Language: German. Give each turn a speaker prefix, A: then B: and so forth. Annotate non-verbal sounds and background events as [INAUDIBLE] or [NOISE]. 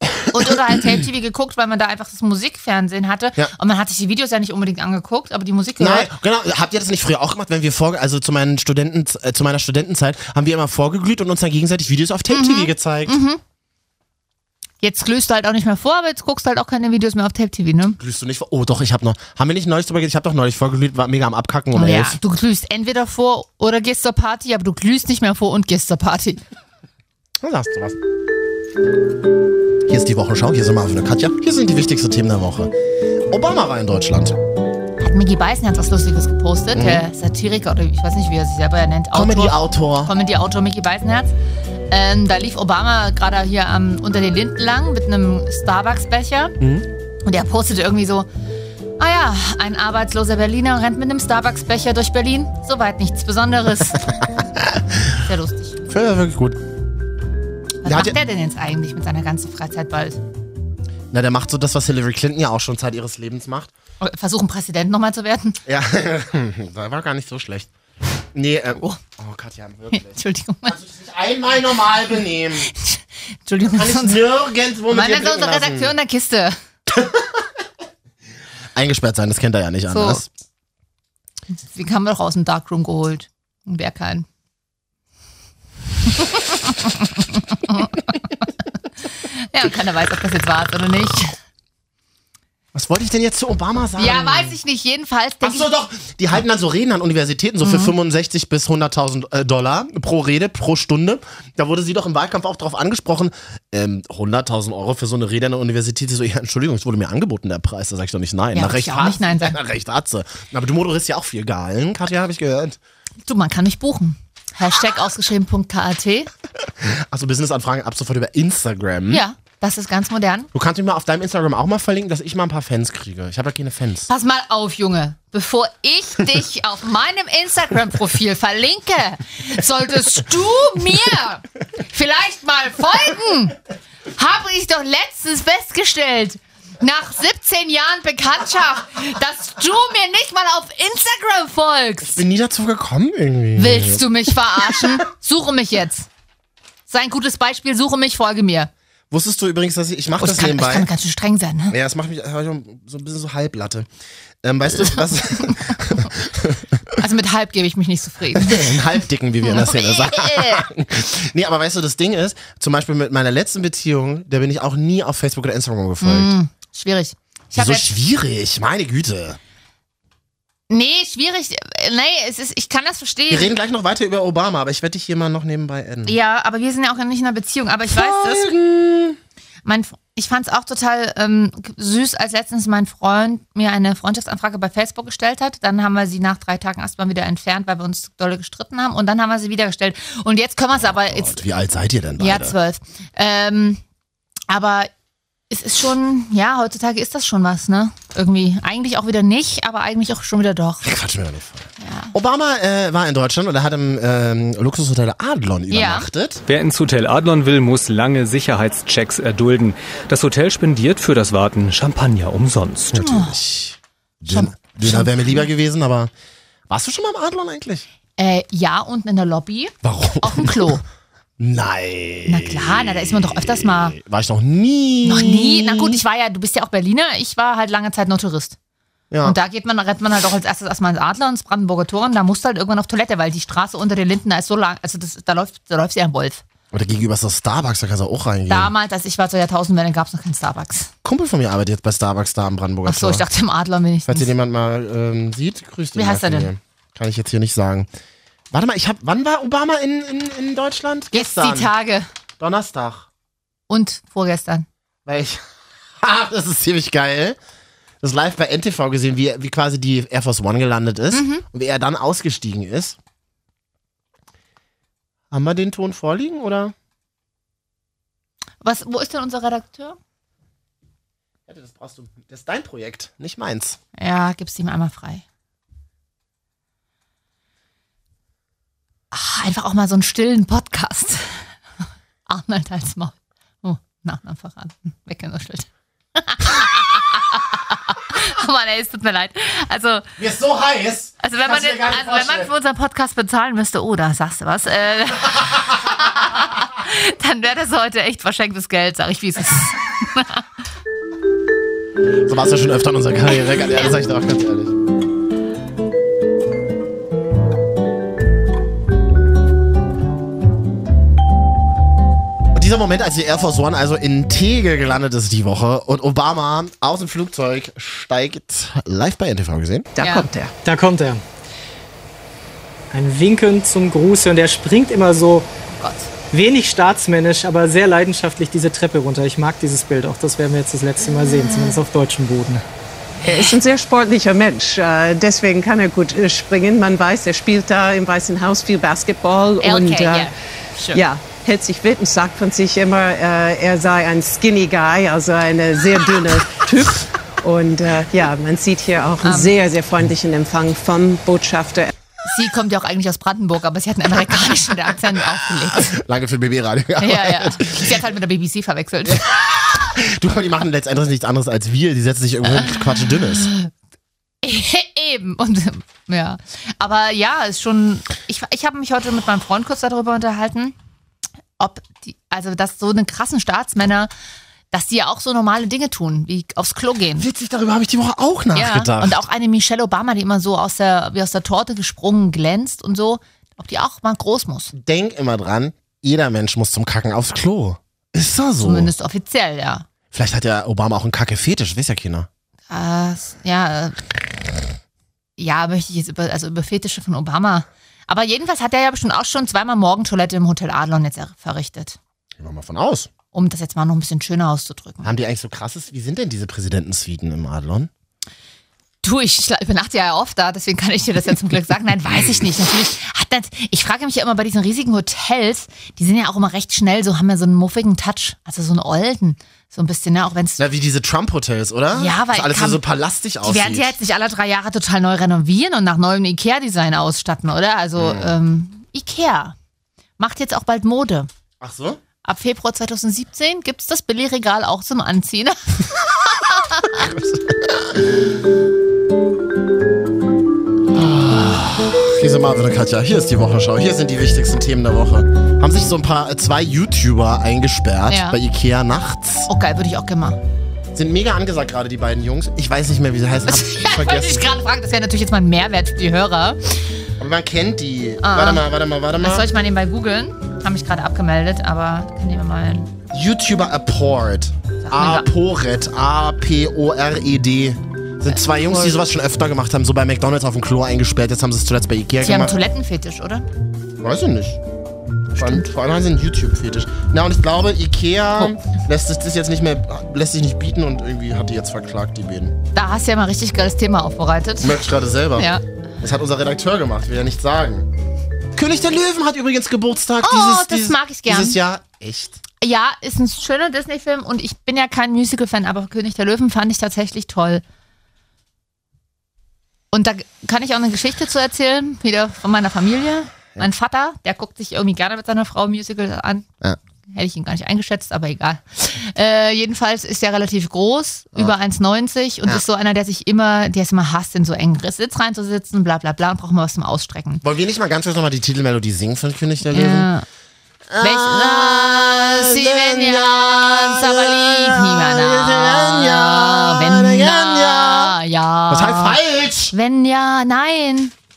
A: und oder halt Tape TV geguckt, weil man da einfach das Musikfernsehen hatte.
B: Ja.
A: Und man hat sich die Videos ja nicht unbedingt angeguckt, aber die Musik gehört. halt.
B: Nein, genau. Habt ihr das nicht früher auch gemacht, wenn wir vor, also zu meinen Studenten, äh, zu meiner Studentenzeit, haben wir immer vorgeglüht und uns dann gegenseitig Videos auf Tape TV gezeigt.
A: Jetzt glühst du halt auch nicht mehr vor, aber jetzt guckst du halt auch keine Videos mehr auf Tape TV, ne?
B: Glühst du nicht vor? Oh, doch, ich habe noch. Haben wir nicht neulich drüber geredet? Ich habe doch neulich vorgeglüht, war mega am Abkacken um
A: ja,
B: elf.
A: du glühst entweder vor oder gehst zur Party, aber du glühst nicht mehr vor und gehst zur Party.
B: Da sagst du was. Hier ist die Wochenschau, hier sind Marvin und Katja. Hier sind die wichtigsten Themen der Woche. Obama war in Deutschland.
A: Hat Mickey Beißen hat was Lustiges gepostet, der Satiriker, oder ich weiß nicht, wie er sich selber ja nennt.
B: Mhm. Comedy-Autor.
A: Comedy-Autor Mickey Beisenherz. Ähm, da lief Obama gerade hier am, unter den Linden lang mit einem Starbucks-Becher.
B: Mhm.
A: Und er postete irgendwie so, ah ja, ein arbeitsloser Berliner rennt mit einem Starbucks-Becher durch Berlin. Soweit nichts
B: [LAUGHS]
A: Besonderes. Sehr lustig.
B: Film war wirklich gut.
A: Was
B: Der hat
A: macht
B: ja-
A: der denn jetzt eigentlich mit seiner ganzen Freizeit bald?
B: Na, der macht so das, was Hillary Clinton ja auch schon Zeit ihres Lebens macht.
A: Versuchen, Präsident nochmal zu werden?
B: [LAUGHS] Ja, das war gar nicht so schlecht. Nee, ähm, oh. Katja, wirklich.
A: [LAUGHS] Entschuldigung.
B: Kannst du dich nicht einmal normal [LAUGHS] benehmen?
A: Entschuldigung.
B: Kann ich nirgendwo mit
A: Mann,
B: dir
A: das ist
B: blicken
A: unsere Redakteur
B: lassen.
A: in der Kiste.
B: Eingesperrt sein, das kennt er ja nicht anders.
A: Den haben wir doch aus dem Darkroom geholt. Und Wer
B: [LAUGHS]
A: keinen. ja, und keiner weiß, ob das jetzt war oder nicht.
B: Was wollte ich denn jetzt zu Obama sagen?
A: Ja, weiß ich nicht. Jedenfalls
B: Ähm. Ach
A: denke
B: so,
A: ich, Mhm.
B: doch. Die halten dann so Reden an Universitäten, so für 65 bis 100.000 äh, Dollar pro Rede, pro Stunde. Da wurde sie doch im Wahlkampf auch drauf angesprochen. Ähm, 100.000 Euro für so eine Rede an der Universität. Sie so, ja, Entschuldigung, es wurde mir angeboten, der Preis. Da sag ich doch nicht nein.
A: Ja,
B: Na,
A: muss
B: recht
A: ich auch nicht
B: hat's.
A: nein sagen.
B: [LAUGHS] Na, recht hat's. Aber du moderierst ja auch viel Geilen, Katja, habe ich gehört.
A: du, man kann mich buchen. Hashtag ausgeschrieben.kat.
B: Hm? Also Business-Anfragen ab sofort über Instagram.
A: Ja, das ist ganz modern.
B: Du kannst mich mal auf deinem Instagram auch mal verlinken, dass ich mal ein paar Fans kriege. Ich habe ja keine Fans.
A: Pass mal auf, Junge. Bevor ich dich auf meinem Instagram-Profil verlinke, solltest du mir vielleicht mal folgen. Habe ich doch letztens festgestellt, nach 17 Jahren Bekanntschaft, dass du mir nicht mal auf Instagram folgst.
B: Bin nie dazu gekommen irgendwie.
A: Willst du mich verarschen? Suche mich jetzt. Sei ein gutes Beispiel, suche mich, folge mir.
B: Wusstest du übrigens, dass ich, ich mache
A: Oh, ich,
B: das
A: kann, ich
B: nebenbei.
A: kann ganz schön streng sein, ne?
B: Ja, das macht mich das macht mich so ein bisschen so halblatte. Ähm, weißt du, was [LAUGHS]
A: Also mit halb gebe ich mich nicht zufrieden.
B: einen halbdicken, wie wir in der Szene sagen. nee, aber weißt du, das Ding ist, zum Beispiel mit meiner letzten Beziehung, da bin ich auch nie auf Facebook oder Instagram gefolgt.
A: Hm, Schwierig. Mhm. Ich habe
B: so
A: jetzt
B: schwierig, meine Güte.
A: Nee, schwierig. Äh, Nee, es ist, ich kann das
B: Wir
A: verstehen.
B: reden gleich noch weiter über Obama, aber ich werde dich hier mal noch nebenbei adden.
A: Ja, aber wir sind ja auch nicht in einer Beziehung. Aber ich weiß das. Mein, F- ich fand es auch total ähm, süß, als letztens mein Freund mir eine Freundschaftsanfrage bei Facebook gestellt hat. Dann haben wir sie nach drei Tagen erstmal wieder entfernt, weil wir uns dolle gestritten haben. Und dann haben wir sie wieder gestellt. Und jetzt können wir es aber jetzt.
B: Wie alt seid ihr denn beide?
A: Ja, zwölf. Ähm, aber es ist schon, ja, heutzutage ist das schon was, ne? Irgendwie. Eigentlich auch wieder nicht, aber eigentlich auch schon wieder doch.
B: Quatsch mir doch nicht voll. Obama äh, war in Deutschland und er hat im ähm, Luxushotel Adlon
A: Ja.
B: übernachtet.
C: Wer ins Hotel Adlon will, muss lange Sicherheitschecks erdulden. Das Hotel spendiert für das Warten Champagner umsonst.
B: Natürlich. Dön Döner wäre mir lieber gewesen, aber warst du schon mal im Adlon eigentlich?
A: Äh, ja, unten in der Lobby.
B: Warum?
A: Auf dem Klo.
B: Nein.
A: Na klar, na, da ist man doch öfters mal.
B: War ich noch nie.
A: Noch nie. Na gut, ich war ja, du bist ja auch Berliner, ich war halt lange Zeit nur Tourist.
B: Ja.
A: Und da geht man, rennt man halt auch als erstes erstmal ins Adler und ins Brandenburger Tor und da musst du halt irgendwann auf Toilette, weil die Straße unter den Linden da ist so lang, also das, da läuft, da läuft ja ein Wolf.
B: Oder gegenüber ist das Starbucks, da kannst du auch reingehen.
A: Damals, als ich war zur Jahrtausendwende, gab es noch keinen Starbucks.
B: Kumpel von mir arbeitet jetzt bei Starbucks da am Brandenburger
A: Achso, ich
B: Tor.
A: dachte im Adler
B: Falls
A: wenigstens.
B: ihr jemand mal ähm, sieht, grüßt ihn
A: Wie
B: mal
A: heißt er
B: von
A: denn?
B: mir. Kann ich jetzt hier nicht sagen. Warte mal, ich hab. Wann war Obama in, in, in Deutschland?
A: Jetzt die Tage
B: Donnerstag.
A: und vorgestern.
B: Weil ich [LAUGHS] das ist ziemlich geil. Das live bei NTV gesehen, wie, wie quasi die Air Force One gelandet ist
A: Mhm.
B: und wie er dann ausgestiegen ist. Haben wir den Ton vorliegen oder?
A: Was, wo ist denn unser Redakteur?
B: Ja, das brauchst du. Das ist dein Projekt, nicht meins.
A: Ja, gib's ihm einmal frei. Ach, Ah, einfach auch mal so einen stillen Podcast. [LAUGHS] Arnold als Maul. Oh, Nachnamen verraten. Weggenuschelt. [LAUGHS] oh Mann, ey, es tut mir leid. Also,
B: Mir ist so heiß.
A: also wenn man,
B: Kannst du dir
A: den,
B: gar
A: also wenn
B: nicht
A: man
B: vorstellen.
A: für unseren Podcast bezahlen müsste, oh, da sagst du was, äh, [LAUGHS] dann wäre das heute echt verschenktes Geld, sag ich, wie es
B: [LAUGHS]
A: ist.
B: So war es ja schon öfter in unserer Karriere, ganz ehrlich, sag ich dir auch ganz ehrlich. Und Dieser Moment, als die Air Force One also in Tegel gelandet ist die Woche und Obama aus dem Flugzeug steigt, live bei NTV gesehen. [LAUGHS]
D: Da
A: Ja.
D: kommt er.
E: Da kommt er. Ein Winken zum Gruße und er springt immer so
A: Gott.
E: wenig staatsmännisch, aber sehr leidenschaftlich diese Treppe runter. Ich mag dieses Bild auch. Das werden wir jetzt das letzte Mal sehen, zumindest auf deutschem Boden.
D: Er ist ein sehr sportlicher Mensch. äh, Deswegen kann er gut äh, springen. Man weiß, er spielt da im Weißen Haus viel Basketball.
A: Okay,
D: und äh,
A: ja. Sure.
D: ja, hält sich fit und sagt von sich immer, äh, er sei ein Skinny Guy, also ein äh, sehr dünner Typ. Und äh, ja, man sieht hier auch einen sehr, sehr freundlichen Empfang vom Botschafter.
A: Sie kommt ja auch eigentlich aus Brandenburg, aber sie hat einen amerikanischen Akzent aufgelegt.
B: Lange für BB-Radio
A: Ja, [LAUGHS] ja. Sie hat halt mit der BBC verwechselt.
B: Du, aber die machen letztendlich nichts anderes als wir. Die setzen sich irgendwo hin und quatschen Dünnes.
A: [LAUGHS] Eben. Und ja. Aber ja, ist schon. Ich, ich habe mich heute mit meinem Freund kurz darüber unterhalten, ob die, also dass so eine krassen Staatsmänner, dass die ja auch so normale Dinge tun, wie aufs Klo gehen.
B: Witzig, darüber habe ich die Woche auch nachgedacht.
A: Ja. Und auch eine Michelle Obama, die immer so aus der, wie aus der Torte gesprungen glänzt und so, ob die auch mal groß muss.
B: Denk immer dran, jeder Mensch muss zum Kacken aufs Klo. Ist das so?
A: Zumindest offiziell, ja.
B: Vielleicht hat ja Obama auch einen Kacke-Fetisch, weiß ja keiner.
A: Das, ja, äh, ja, möchte ich jetzt über, also über Fetische von Obama. Aber jedenfalls hat er ja bestimmt auch schon zweimal Morgentoilette im Hotel Adlon jetzt er- verrichtet.
B: Gehen wir mal von aus.
A: Um das jetzt mal noch ein bisschen schöner auszudrücken.
B: Haben die eigentlich so krasses, wie sind denn diese Präsidentensuiten im Adlon?
A: Du, ich schla- übernachte ja oft da, deswegen kann ich dir das ja zum Glück sagen. Nein, weiß ich nicht. Natürlich hat das, ich frage mich ja immer bei diesen riesigen Hotels, die sind ja auch immer recht schnell, so haben ja so einen muffigen Touch, also so einen olden, so ein bisschen, ne, auch wenn es
B: Na, wie diese Trump-Hotels, oder?
A: Ja, weil
B: Das alles
A: kann-
B: so palastig
A: Die
B: aussieht.
A: werden sie jetzt nicht alle drei Jahre total neu renovieren und nach neuem Ikea-Design ausstatten, oder? Also
B: Hm.
A: ähm, Ikea macht jetzt auch bald Mode.
B: Ach so?
A: Ab Februar 2017 gibt es das Billigregal auch zum Anziehen. [LAUGHS]
B: Lisa Marvin und Katja, hier ist die Wochenschau. Hier sind die wichtigsten Themen der Woche. Haben sich so ein paar, äh, zwei YouTuber eingesperrt
A: Ja.
B: bei Ikea nachts.
A: Oh geil, würde ich auch gerne machen.
B: Sind mega angesagt gerade, die beiden Jungs. Ich weiß nicht mehr, wie sie
A: [LAUGHS]
B: heißen. Hab ich
A: Ja, wollte ich
B: vergessen.
A: gerade fragen, das wäre natürlich jetzt mal ein Mehrwert für die Hörer.
B: Aber man kennt die. Warte mal, warte mal, warte
A: Das Ah. soll
B: mal.
A: ich mal nebenbei googeln. Habe mich gerade abgemeldet, aber kann ich mir mal...
B: YouTuber Aport.
A: mir gar-
B: Aporet. A-P-O-R-E-D. E Sind zwei Jungs, die sowas schon öfter gemacht haben. So bei McDonalds auf dem Klo eingesperrt. Jetzt haben sie es zuletzt bei Ikea
A: Die haben
B: gemacht.
A: Toilettenfetisch, oder?
B: Weiß ich nicht. Vor allem, vor allem haben sie einen YouTube-Fetisch. Na, und ich glaube, Ikea
A: Oh.
B: lässt sich das jetzt nicht mehr, lässt sich nicht bieten und irgendwie hat die jetzt verklagt, die beiden.
A: Da hast du ja mal richtig geiles Thema aufbereitet.
B: Merke ich gerade selber.
A: Ja.
B: Das hat unser Redakteur gemacht, will ja nicht sagen. König der Löwen hat übrigens Geburtstag
A: Oh,
B: dieses,
A: das
B: dieses,
A: mag ich gern.
B: dieses Jahr. Echt?
A: Ja, ist ein schöner Disney-Film und ich bin ja kein Musical-Fan, aber König der Löwen fand ich tatsächlich toll. Und da kann ich auch eine Geschichte zu erzählen, wieder von meiner Familie. Mein Vater, der guckt sich irgendwie gerne mit seiner Frau Musical an.
B: Ja.
A: Hätte ich ihn gar nicht eingeschätzt, aber egal. Äh, jedenfalls ist er relativ groß, über 1,90 und ist so einer, der sich immer, der es immer hasst, in so engen Sitz reinzusitzen, bla bla bla und braucht mal was zum Ausstrecken.
B: Wollen wir nicht mal ganz kurz nochmal die Titelmelodie singen von König der Löwen?
A: Ja. Welch, sie werden ja, Sabali, Nimana, wenn ja, ja.
B: Das heißt falsch!
A: Wenn ja, nein.